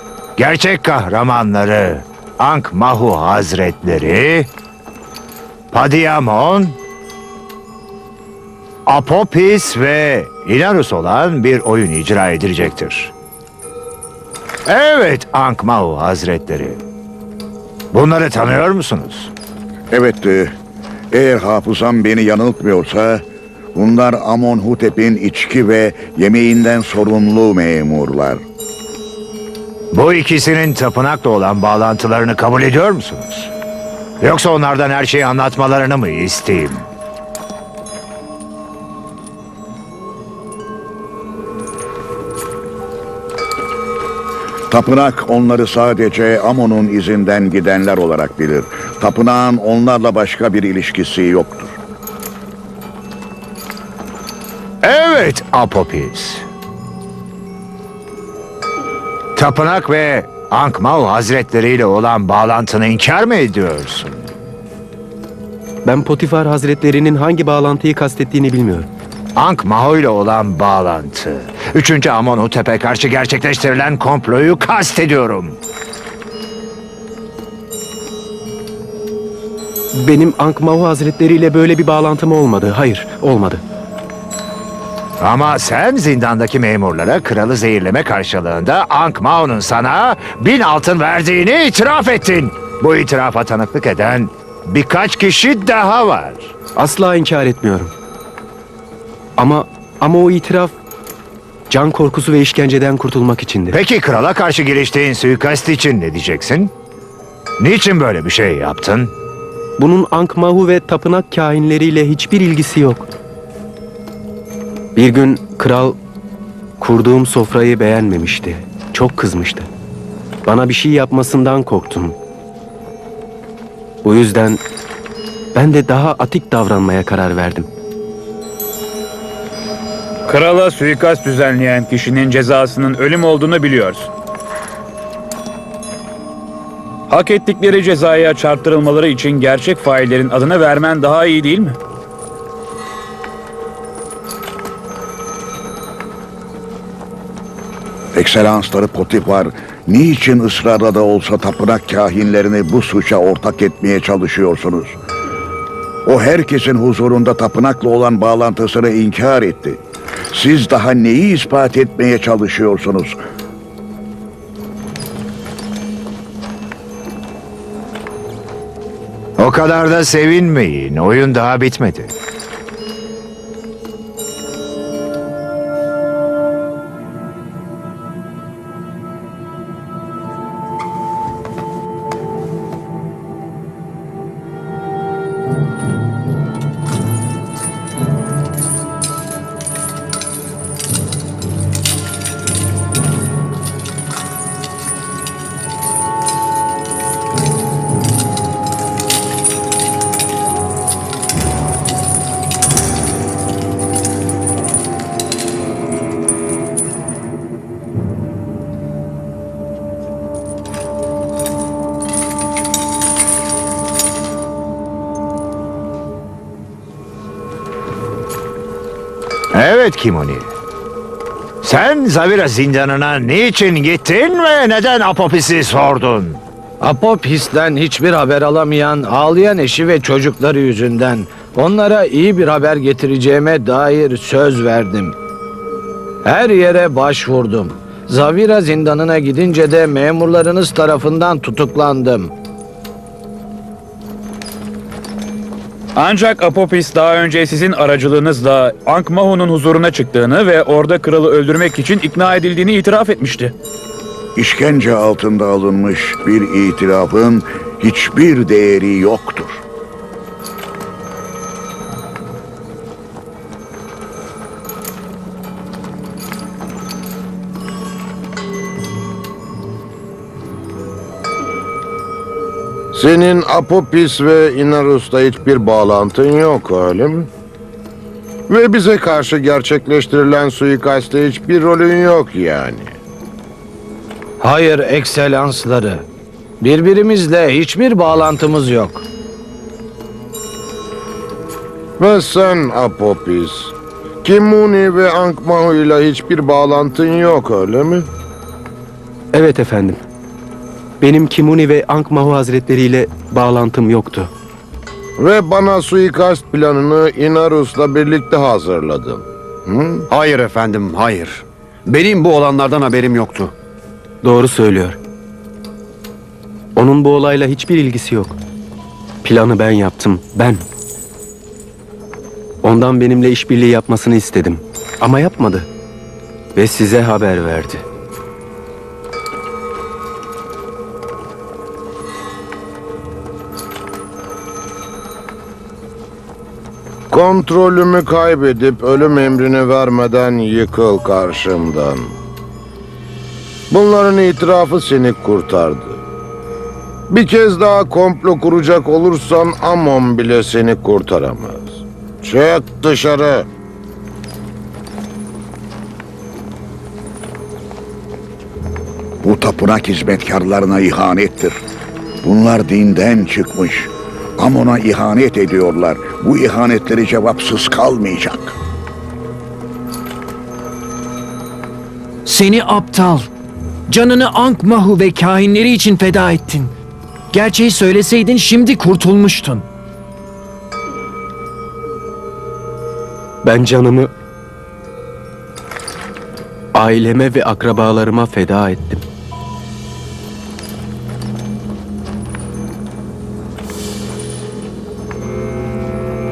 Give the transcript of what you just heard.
gerçek kahramanları Ankh Mahu Hazretleri, Padiamon, Apopis ve Inarus olan bir oyun icra edilecektir. Evet Ankh Mahu Hazretleri. Bunları tanıyor musunuz? Evet, e, eğer hafızam beni yanıltmıyorsa bunlar Amonhotep'in içki ve yemeğinden sorumlu memurlar. Bu ikisinin tapınakla olan bağlantılarını kabul ediyor musunuz? Yoksa onlardan her şeyi anlatmalarını mı isteyeyim? Tapınak onları sadece Amon'un izinden gidenler olarak bilir. Tapınağın onlarla başka bir ilişkisi yoktur. Evet Apopis. Tapınak ve Ankmav hazretleriyle olan bağlantını inkar mı ediyorsun? Ben Potifar Hazretlerinin hangi bağlantıyı kastettiğini bilmiyorum. Ankmaho ile olan bağlantı. Üçüncü Amonhotep'e karşı gerçekleştirilen komployu kastediyorum. Benim Ankh-Mahu Hazretleri ile böyle bir bağlantım olmadı. Hayır, olmadı. Ama sen zindandaki memurlara kralı zehirleme karşılığında Ankh-Mao'nun sana bin altın verdiğini itiraf ettin. Bu itirafa tanıklık eden birkaç kişi daha var. Asla inkar etmiyorum. Ama ama o itiraf can korkusu ve işkenceden kurtulmak içindi. Peki krala karşı giriştiğin suikast için ne diyeceksin? Niçin böyle bir şey yaptın? Bunun Ankh-Mahu ve tapınak kahinleriyle hiçbir ilgisi yok. Bir gün kral kurduğum sofrayı beğenmemişti. Çok kızmıştı. Bana bir şey yapmasından korktum. Bu yüzden ben de daha atik davranmaya karar verdim. Krala suikast düzenleyen kişinin cezasının ölüm olduğunu biliyorsun. Hak ettikleri cezaya çarptırılmaları için gerçek faillerin adını vermen daha iyi değil mi? Ekselansları Potifar, niçin ısrarla da olsa tapınak kahinlerini bu suça ortak etmeye çalışıyorsunuz? O herkesin huzurunda tapınakla olan bağlantısını inkar etti. Siz daha neyi ispat etmeye çalışıyorsunuz? O kadar da sevinmeyin. Oyun daha bitmedi. Evet Kimoni. Sen Zavira zindanına niçin gittin ve neden Apopis'i sordun? Apopis'ten hiçbir haber alamayan ağlayan eşi ve çocukları yüzünden onlara iyi bir haber getireceğime dair söz verdim. Her yere başvurdum. Zavira zindanına gidince de memurlarınız tarafından tutuklandım. Ancak Apopis daha önce sizin aracılığınızla Ankh-Mahu'nun huzuruna çıktığını ve orada kralı öldürmek için ikna edildiğini itiraf etmişti. İşkence altında alınmış bir itirafın hiçbir değeri yoktur. Senin Apopis ve Inarus'ta hiçbir bağlantın yok öyle mi? Ve bize karşı gerçekleştirilen suikastte hiçbir rolün yok yani. Hayır ekselansları. Birbirimizle hiçbir bağlantımız yok. Ve sen Apopis, Kimuni ve Ankmahu ile hiçbir bağlantın yok öyle mi? Evet efendim. Benim Kimuni ve Ankmahu Hazretleri ile bağlantım yoktu. Ve bana suikast planını Inarus'la birlikte hazırladın. Hı? Hayır efendim, hayır. Benim bu olanlardan haberim yoktu. Doğru söylüyor. Onun bu olayla hiçbir ilgisi yok. Planı ben yaptım, ben. Ondan benimle işbirliği yapmasını istedim. Ama yapmadı. Ve size haber verdi. Kontrolümü kaybedip ölüm emrini vermeden yıkıl karşımdan. Bunların itirafı seni kurtardı. Bir kez daha komplo kuracak olursan Amon bile seni kurtaramaz. Çık dışarı. Bu tapınak hizmetkarlarına ihanettir. Bunlar dinden çıkmış. Amon'a ihanet ediyorlar. Bu ihanetleri cevapsız kalmayacak. Seni aptal. Canını Ankmahu ve kahinleri için feda ettin. Gerçeği söyleseydin şimdi kurtulmuştun. Ben canımı aileme ve akrabalarıma feda ettim.